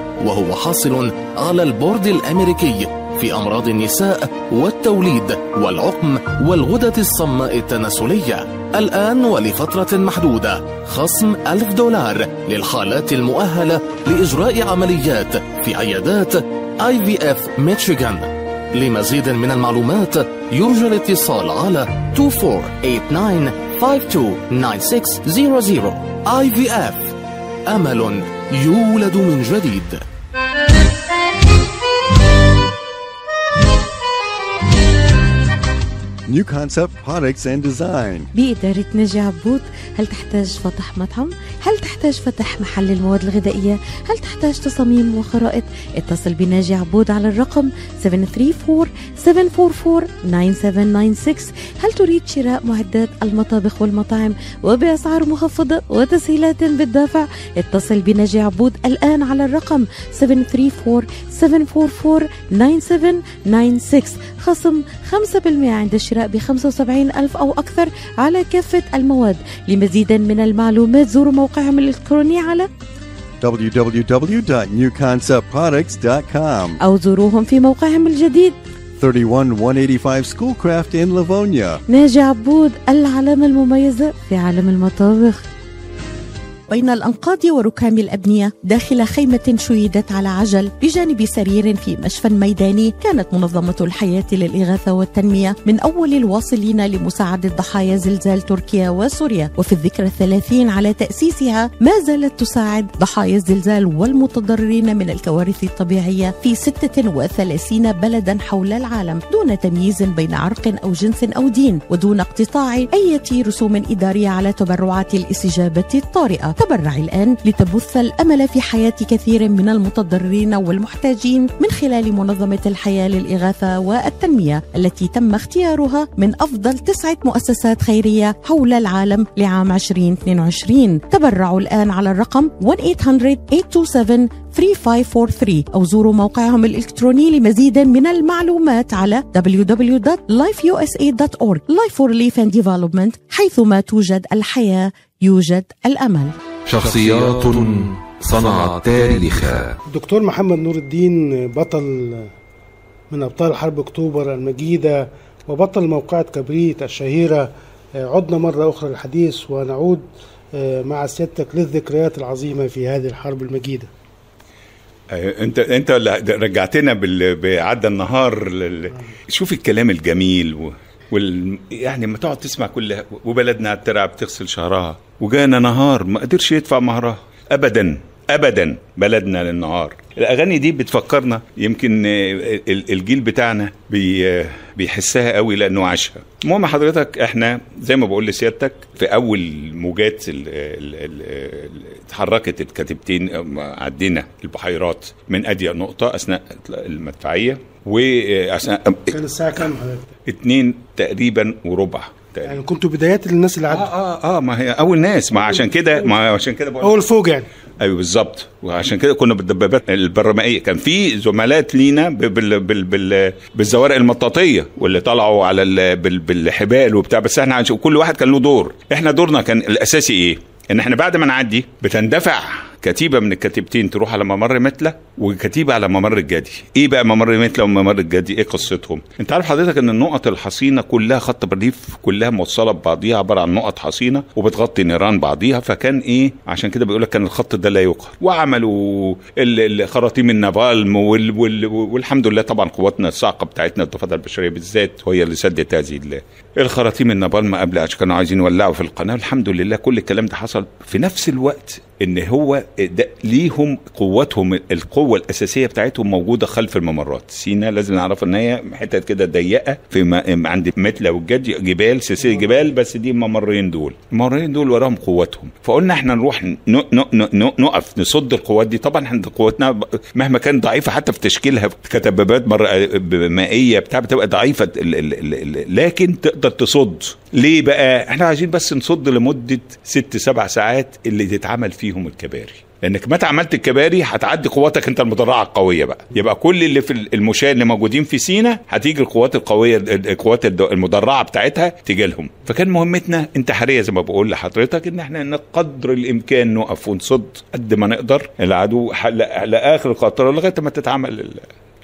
وهو حاصل على البورد الأمريكي في أمراض النساء والتوليد والعقم والغدة الصماء التناسلية. الآن ولفترة محدودة خصم ألف دولار للحالات المؤهلة لإجراء عمليات في عيادات اف ميشيغان لمزيد من المعلومات يرجى الاتصال على 2489 IVF أمل يولد من جديد. New Concept Products and Design. بإدارة نجي عبود هل تحتاج فتح مطعم؟ هل تحتاج فتح محل للمواد الغذائية؟ هل تحتاج تصاميم وخرائط؟ اتصل بناجي عبود على الرقم 734-744-9796 هل تريد شراء معدات المطابخ والمطاعم وبأسعار مخفضة وتسهيلات بالدافع؟ اتصل بناجي عبود الآن على الرقم 734-744-9796 خصم 5% عند الشراء ب 75 ألف أو أكثر على كافة المواد لمزيد من المعلومات زوروا موقعهم الإلكتروني على www.newconceptproducts.com. أو زوروهم في موقعهم الجديد 31185 Schoolcraft in Livonia. ناجي عبود العلامة المميزة في عالم المطابخ بين الأنقاض وركام الأبنية داخل خيمة شيدت على عجل بجانب سرير في مشفى ميداني. كانت منظمة الحياة للإغاثة والتنمية من أول الواصلين لمساعدة ضحايا زلزال تركيا وسوريا. وفي الذكرى الثلاثين على تأسيسها ما زالت تساعد ضحايا الزلزال والمتضررين من الكوارث الطبيعية في 36 بلدا حول العالم دون تمييز بين عرق أو جنس أو دين ودون اقتطاع أي رسوم إدارية على تبرعات الاستجابة الطارئة. تبرع الآن لتبث الأمل في حياة كثير من المتضررين والمحتاجين من خلال منظمة الحياة للإغاثة والتنمية التي تم اختيارها من أفضل تسعة مؤسسات خيرية حول العالم لعام 2022 تبرعوا الآن على الرقم 1-800-827 3543 أو زوروا موقعهم الإلكتروني لمزيد من المعلومات على www.lifeusa.org Life for Relief and Development حيثما توجد الحياة يوجد الأمل. شخصيات صنعت تاريخا الدكتور محمد نور الدين بطل من أبطال حرب أكتوبر المجيدة وبطل موقعة كبريت الشهيرة. عدنا مرة أخرى للحديث ونعود آه، مع سيادتك للذكريات العظيمة في هذه الحرب المجيدة. أيوة، أنت أنت اللي رجعتنا بال... بعدى النهار لل... شوف الكلام الجميل و... وال... يعني ما تقعد تسمع كل وبلدنا الترعه بتغسل شهرها. وجانا نهار ما قدرش يدفع مهرها ابدا ابدا بلدنا للنهار. الأغاني دي بتفكرنا يمكن ال- الجيل بتاعنا بي بيحسها قوي لأنه عاشها. المهم حضرتك إحنا زي ما بقول لسيادتك في أول موجات اتحركت الكتيبتين أم عدينا البحيرات من اضيق نقطة أثناء المدفعية واثناء كان الساعة كام حضرتك؟ اتنين تقريبا وربع تقريبا. يعني كنتوا بدايات للناس اللي عدوا. آه آه ما هي أول ناس ما عشان كده ما عشان كده بقول أول فوق يعني. أيوه بالظبط. وعشان كده كنا بالدبابات البرمائية. كان في زملات لينا بال بال بال بالزوارق المطاطية واللي طلعوا على ال بال بالحبال وبتاع. بس إحنا كل واحد كان له دور. إحنا دورنا كان الأساسي إيه؟ إن إحنا بعد ما نعدي بتندفع كتيبة من الكتيبتين تروح على ممر متلة وكتيبة على ممر الجدي. إيه بقى ممر متلة وممر الجدي؟ إيه قصتهم؟ أنت عارف حضرتك إن النقط الحصينة كلها خط بريف كلها موصلة ببعضيها عبارة عن نقط حصينة وبتغطي نيران بعضيها فكان إيه؟ عشان كده بيقول لك كان الخط ده لا يقهر. وعملوا ال- ال- خراطيم النافالم وال وال والحمد لله طبعا قواتنا الصاعقة بتاعتنا الضفادع البشرية بالذات هي اللي سدت هذه ال- الخراطيم النافالم. قبل كانوا عايزين يولعوا في القناة. الحمد لله كل الكلام ده حصل في نفس الوقت إن هو ده ليهم قوتهم القوة الأساسية بتاعتهم موجودة خلف الممرات. سينا لازم نعرف إن هي حتت كده ضيقة في ما عند متله والجدي جبال سلسلة جبال بس دي الممرين دول. الممرين دول وراهم قوتهم. فقلنا إحنا نروح نقف نصد القوات دي. طبعا إحنا قوتنا مهما كانت ضعيفة حتى في تشكيلها كدبابات مائية بتاع بتبقى ضعيفة لكن تقدر تصد. ليه بقى؟ إحنا عايزين بس نصد لمدة ست سبع ساعات اللي تتعمل فيهم الكباري. لأنك متى عملت الكباري هتعدي قواتك أنت المدرعة القوية بقى. يبقى كل اللي في المشاة اللي موجودين في سينا هتيجي القوات القوية القوات المدرعة بتاعتها تيجي لهم. فكان مهمتنا انتحارية زي ما بقول لحضرتك إن إحنا نقدر الإمكان نقف ونصد قد ما نقدر. العدو لآخر القطره لغاية ما تتعمل